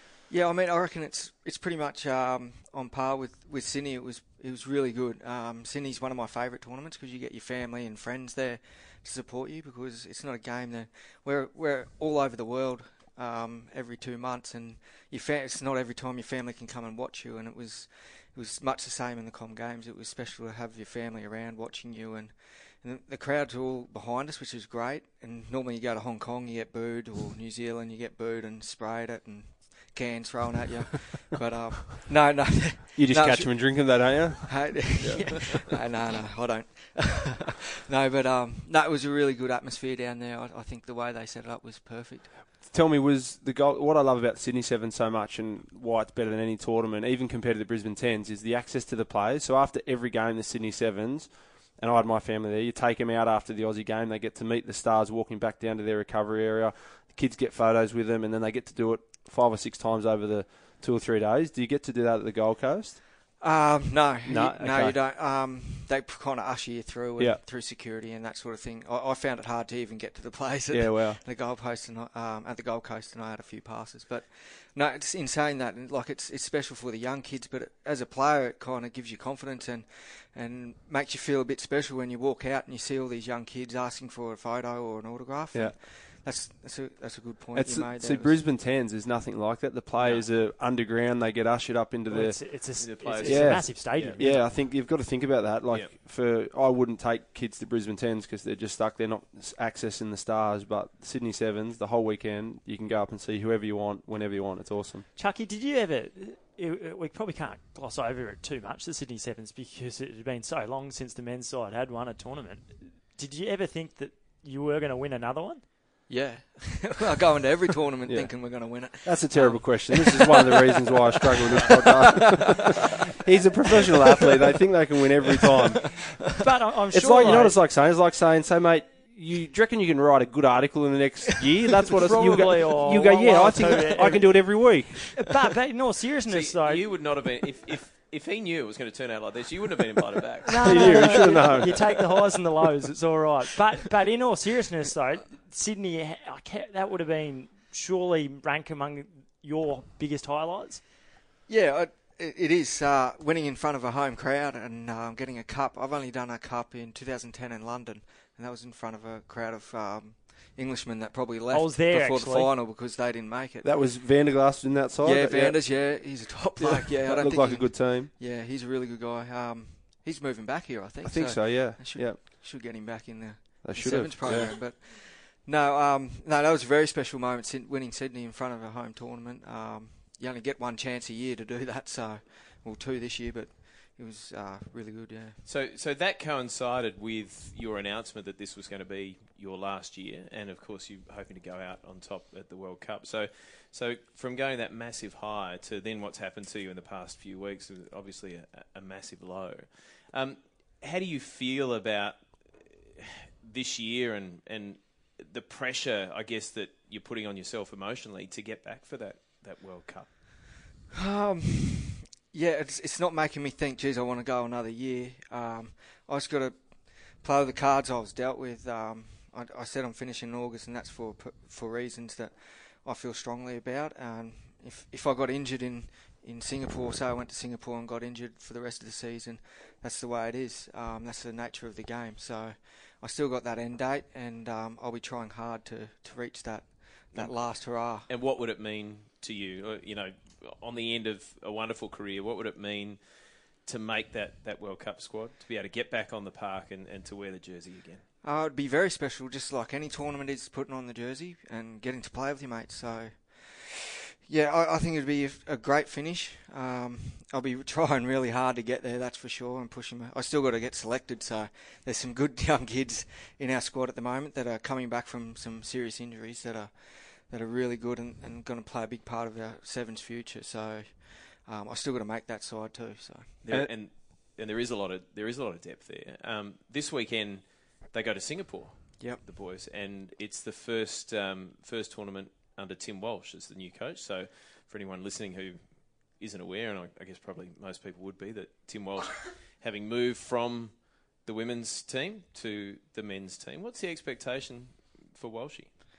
Yeah, I mean, I reckon it's it's pretty much um, on par with, with Sydney. It was it was really good. Um, Sydney's one of my favourite tournaments because you get your family and friends there to support you because it's not a game that we're we're all over the world um, every two months and fa- it's not every time your family can come and watch you and it was it was much the same in the Com Games. It was special to have your family around watching you and. And the crowds are all behind us, which is great. And normally you go to Hong Kong, you get booed, or New Zealand, you get booed and sprayed at and cans thrown at you. but um, no, no, You just No, catch she- them and drink them, though, don't you? Hey, no, no, no, I don't. no, but um, no, it was a really good atmosphere down there. I, I think the way they set it up was perfect. Tell me, was the goal? What I love about Sydney Sevens so much, and why it's better than any tournament, even compared to the Brisbane Tens, is the access to the players. So after every game, the Sydney Sevens, and I had my family there. You take them out after the Aussie game, they get to meet the stars walking back down to their recovery area. The kids get photos with them, and then they get to do it five or six times over the two or three days. Do you get to do that at the Gold Coast? Um, no, No, you, no, okay. you don't. Um, they kind of usher you through and Yeah. through security and that sort of thing. I, I found it hard to even get to the place at Yeah, well, the Gold Coast and um, at the Gold Coast, and I had a few passes. But no, it's in saying that, like it's it's special for the young kids, but it, as a player, it kind of gives you confidence and and makes you feel a bit special when you walk out and you see all these young kids asking for a photo or an autograph. Yeah. And That's that's a that's a good point it's you made. see there. Was- Brisbane Tens is nothing like that. The players are underground; they get ushered up into Well, the. it's, it's, a, it's, The it's players- a massive stadium. Yeah, I think you've got to think about that. Like Yeah. for, I wouldn't take kids to Brisbane Tens because they're just stuck. They're not accessing the stars. But Sydney Sevens, the whole weekend, you can go up and see whoever you want, whenever you want. It's awesome. Chucky, did you ever? We probably can't gloss over it too much, the Sydney Sevens, because it had been so long since the men's side had won a tournament. Did you ever think that you were going to win another one? Yeah, I go into every tournament Yeah. thinking we're going to win it. That's a terrible um, question. This is one of the reasons why I struggle with this podcast. He's a professional athlete. They think they can win every time. But I- I'm It's sure. It's like you know what it's like saying. It's like saying, "So, mate." You do you reckon you can write a good article in the next year? That's what it's, you go. You oh, go, yeah, I think I can do it every week. but, but in all seriousness, See, though, you would not have been if, if if he knew it was going to turn out like this. You wouldn't have been invited back. No, He no, knew, no, he should've known. You take the highs and the lows. It's all right. But but in all seriousness, though, Sydney, I ca- that would have been surely rank among your biggest highlights. Yeah, it, it is uh, winning in front of a home crowd and um, getting a cup. I've only done a cup in 2010 in London, and that was in front of a crowd of um, Englishmen that probably left was there, before actually. the final because they didn't make it. That was Vanderglass in that side. yeah, but Vanders, yeah, he's a top bloke. Yeah, I don't looked think like he- a good team. Yeah, he's a really good guy. Um, he's moving back here, I think. I think so. Yeah, should- yeah. should get him back in the, They the should sevens have. program. yeah. But no, um, no, that was a very special moment. Syd- Winning Sydney in front of a home tournament. Um, you only get one chance a year to do that, so well, two this year, but it was uh, really good. Yeah. So, so that coincided with your announcement that this was going to be your last year, and of course you're hoping to go out on top at the World Cup. So, so from going that massive high to then what's happened to you in the past few weeks, is obviously a, a massive low. Um, how do you feel about this year and and the pressure, I guess, that you're putting on yourself emotionally to get back for that, that World Cup? Um, yeah, it's it's not making me think. Geez, I want to go another year. Um, I just got to play with the cards I was dealt with. Um, I, I said I'm finishing in August, and that's for for reasons that I feel strongly about. And if if I got injured in in Singapore, say I went to Singapore and got injured for the rest of the season, that's the way it is. Um, that's the nature of the game. So I still got that end date, and um, I'll be trying hard to, to reach that that last hurrah. And what would it mean to you? Uh, You know, on the end of a wonderful career, what would it mean to make that, that World Cup squad, to be able to get back on the park and, and to wear the jersey again? Uh, it'd be very special, just like any tournament is putting on the jersey and getting to play with your mates. So, yeah, I, I think it'd be a, a great finish. Um, I'll be trying really hard to get there, that's for sure, and pushing. My, I still got to get selected, so there's some good young kids in our squad at the moment that are coming back from some serious injuries that are that are really good and, and going to play a big part of our sevens future. So, um, I still got to make that side too. So. There, and and there is a lot of there is a lot of depth there. Um, this weekend they go to Singapore. Yep. the boys, and it's the first um, first tournament under Tim Walsh as the new coach. So for anyone listening who isn't aware, and I, I guess probably most people would be, that Tim Walsh, having moved from the women's team to the men's team, what's the expectation for Walshy?